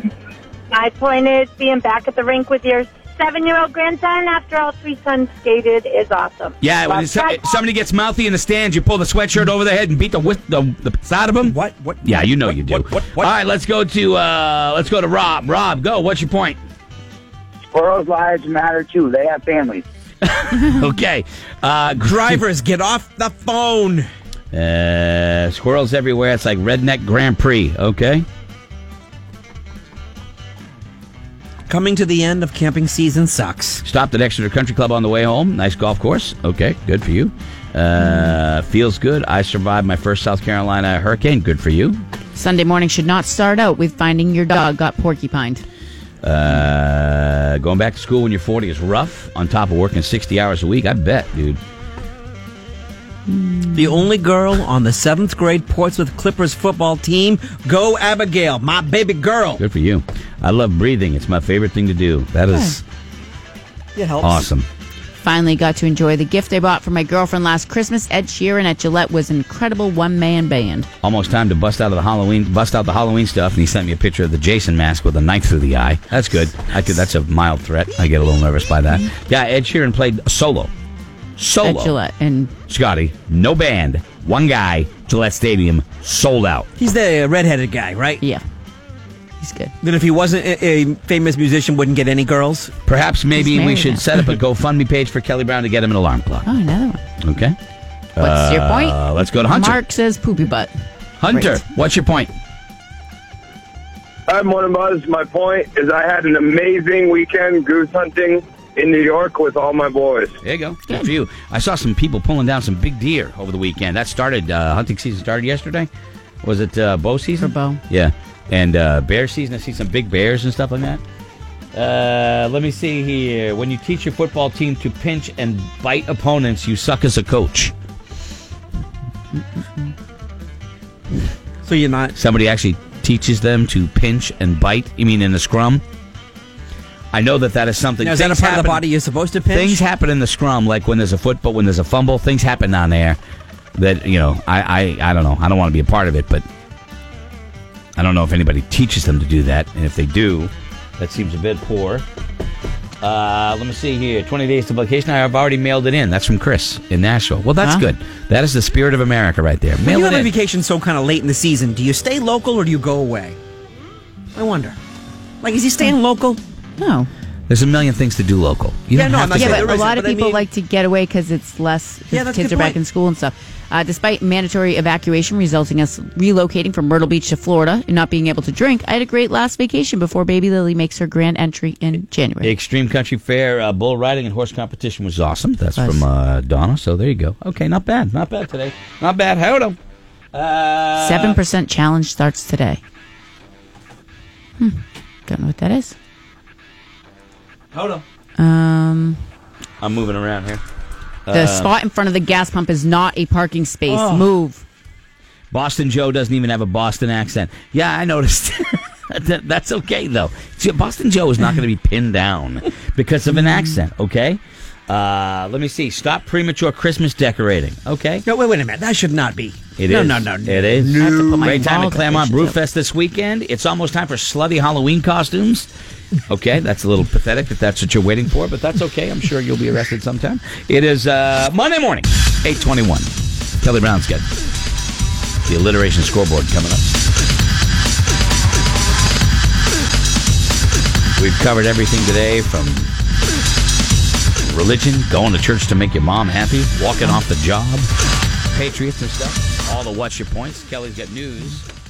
My point is being back at the rink with your seven-year-old grandson after all three sons skated is awesome. Yeah, when Love it's- somebody gets mouthy in the stands, you pull the sweatshirt over their head and beat the whist- the, the side of them. What? What? Yeah, you know what- you do. What? What? what? All right, let's go to uh, let's go to Rob. Rob, go. What's your point? Squirrels' lives matter too. They have families. Okay, uh, Drivers, get off the phone. Uh, squirrels everywhere. It's like redneck Grand Prix. Okay. Coming to the end of camping season sucks. Stopped at Exeter Country Club on the way home. Nice golf course. Okay, good for you. Uh, feels good. I survived my first South Carolina hurricane. Good for you. Sunday morning should not start out with finding your dog got porcupined. Uh, going back to school when you're 40 is rough. On top of working 60 hours a week, I bet, dude. The only girl on the seventh grade Portsmouth Clippers football team. Go, Abigail, my baby girl. Good for you. I love breathing. It's my favorite thing to do. That is It helps. awesome. Finally got to enjoy the gift I bought for my girlfriend last Christmas. Ed Sheeran at Gillette was an incredible one man band. Almost time to bust out of the Halloween, bust out the Halloween stuff, and he sent me a picture of the Jason mask with a knife through the eye. That's good. I could, that's a mild threat. I get a little nervous by that. Yeah, Ed Sheeran played solo. Solo. At Gillette. And Scotty, no band, one guy, Gillette Stadium, sold out. He's the redheaded guy, right? yeah, he's good. That if he wasn't a, a famous musician, wouldn't get any girls. Perhaps maybe He's we married should now. set up a GoFundMe page for Kelly Brown to get him an alarm clock. Oh, another one. Okay. What's your point? Uh, let's go to Hunter. Mark says poopy butt. Hunter, Great. what's your point? Hi, morning, Buzz. My point is I had an amazing weekend goose hunting in New York with all my boys. There you go. Good for you. I saw some people pulling down some big deer over the weekend. That started uh, hunting season started yesterday. Was it uh, bow season? For bow. Yeah. And uh, bear season. I see some big bears and stuff like that. Uh, let me see here. When you teach your football team to pinch and bite opponents, you suck as a coach. So you're not. Somebody actually teaches them to pinch and bite. You mean in the scrum? I know that that is something. Now, is that things a part of the happen- body you're supposed to pinch? Things happen in the scrum, like when there's a foot, but when there's a fumble, things happen down there that you know. I I, I don't know. I don't want to be a part of it, but I don't know if anybody teaches them to do that, and if they do, that seems a bit poor. Uh, let me see here. 20 days to vacation. I've already mailed it in. That's from Chris in Nashville. Well, that's Huh? good. That is the spirit of America right there. When Mail you it in. have a vacation so kind of late in the season, do you stay local or do you go away? I wonder. Like, is he staying local? No. There's a million things to do local. You Yeah, don't no, have I'm to not go saying But a lot of but I people mean- like to get away because it's less. Yeah, the that's a kids good are back point. in school and stuff. Uh, despite mandatory evacuation resulting us relocating from Myrtle Beach to Florida and not being able to drink, I had a great last vacation before Baby Lily makes her grand entry in January. The Extreme Country Fair uh, bull riding and horse competition was awesome. That's from uh, Donna. So there you go. Okay, not bad. Not bad today. Not bad. Hold 'em. Uh, Seven percent challenge starts today. Hmm. Don't know what that is. Hold 'em. Um, I'm moving around here. the Uh, spot in front of the gas pump is not a parking space. Oh. Move. Boston Joe doesn't even have a Boston accent. Yeah, I noticed. That- That's okay though. See, Boston Joe is not going to be pinned down because of an accent. Okay. Uh, let me see. Stop premature Christmas decorating. Okay. No, wait, wait a minute. That should not be. It no, is. No, no, no. It is. I have to put my Great time ball at Claremont Brewfest this weekend. It's almost time for slutty Halloween costumes. Okay, that's a little pathetic if that's what you're waiting for, but that's okay. I'm sure you'll be arrested sometime. It is uh, Monday morning, 821. Kelly Brown's got the alliteration scoreboard coming up. We've covered everything today from religion, going to church to make your mom happy, walking off the job, Patriots and stuff. All the what's your points. Kelly's got news,